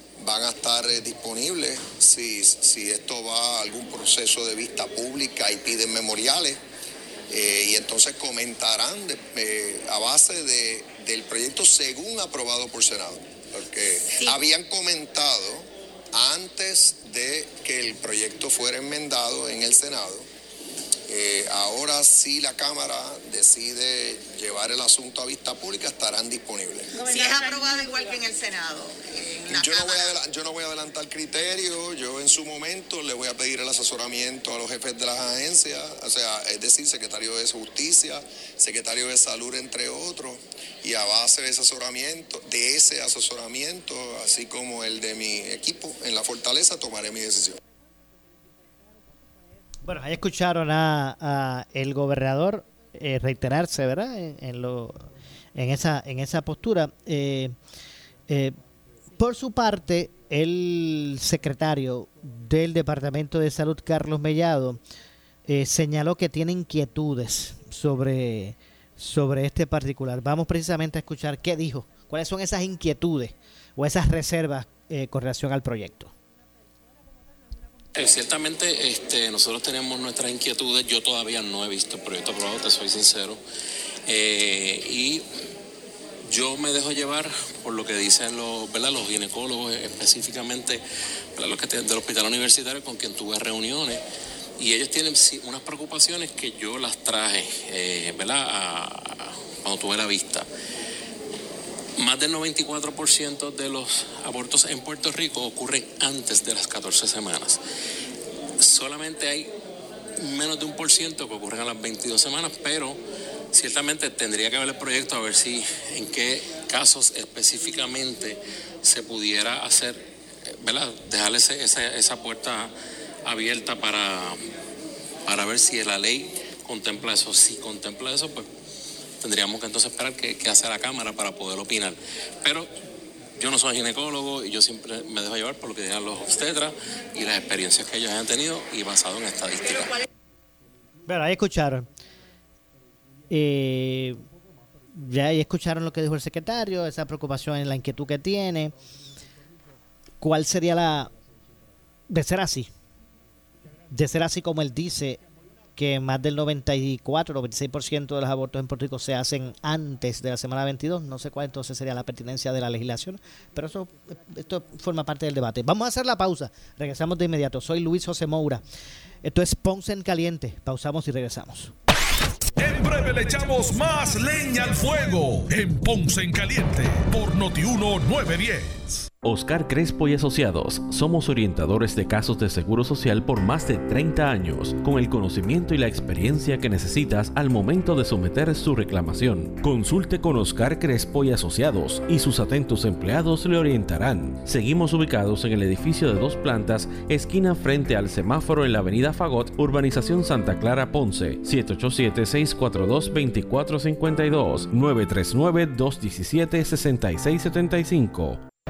van a estar disponibles, si, si esto va a algún proceso de vista pública y piden memoriales, y entonces comentarán a base de, del proyecto según aprobado por Senado. Porque habían comentado antes de que el proyecto fuera enmendado en el Senado. Eh, ahora si la Cámara decide llevar el asunto a vista pública, estarán disponibles. Si es aprobado igual que en el Senado. yo, no voy a, yo no voy a adelantar criterios, yo en su momento le voy a pedir el asesoramiento a los jefes de las agencias, o sea, es decir, secretario de Justicia, secretario de Salud, entre otros, y a base de asesoramiento, de ese asesoramiento, así como el de mi equipo en la fortaleza, tomaré mi decisión. Bueno, ahí escucharon a, el gobernador eh, reiterarse, ¿verdad? En, lo, en esa en esa postura. Eh, eh, por su parte, el secretario del Departamento de Salud, Carlos Mellado, señaló que tiene inquietudes sobre, sobre este particular. Vamos precisamente a escuchar qué dijo, cuáles son esas inquietudes o esas reservas con relación al proyecto. Eh, ciertamente este, nosotros tenemos nuestras inquietudes. Yo todavía no he visto el proyecto aprobado, te soy sincero. Eh, y yo me dejo llevar por lo que dicen los, los ginecólogos, específicamente los que del hospital universitario con quien tuve reuniones. Y ellos tienen unas preocupaciones que yo las traje, eh, ¿verdad? cuando tuve la vista. Más del 94% de los abortos en Puerto Rico ocurren antes de las 14 semanas. Solamente hay menos de un por ciento que ocurren a las 22 semanas, pero ciertamente tendría que ver el proyecto a ver si en qué casos específicamente se pudiera hacer, ¿verdad? Dejarle esa, esa puerta abierta para, para ver si la ley contempla eso. Si contempla eso, pues tendríamos que entonces esperar qué, hace la Cámara para poder opinar. Pero yo no soy ginecólogo y yo siempre me dejo llevar por lo que digan los obstetras y las experiencias que ellos han tenido y basado en estadísticas. Bueno, ahí escucharon. Eh, ya ahí escucharon lo que dijo el secretario, esa preocupación en la inquietud que tiene. ¿Cuál sería la... de ser así? De ser así como él dice, que más del 94 o 26% de los abortos en Puerto Rico se hacen antes de la semana 22. No sé cuál entonces sería la pertinencia de la legislación, pero eso esto forma parte del debate. Vamos a hacer la pausa. Regresamos de inmediato. Soy Luis José Moura. Esto es Ponce en Caliente. Pausamos y regresamos. En breve le echamos más leña al fuego en Ponce en Caliente por Notiuno 910. Oscar Crespo y Asociados. Somos orientadores de casos de seguro social por más de 30 años, con el conocimiento y la experiencia que necesitas al momento de someter su reclamación. Consulte con Oscar Crespo y Asociados y sus atentos empleados le orientarán. Seguimos ubicados en el edificio de dos plantas, esquina frente al semáforo en la avenida Fagot, Urbanización Santa Clara Ponce, 787-642-2452, 939-217-6675.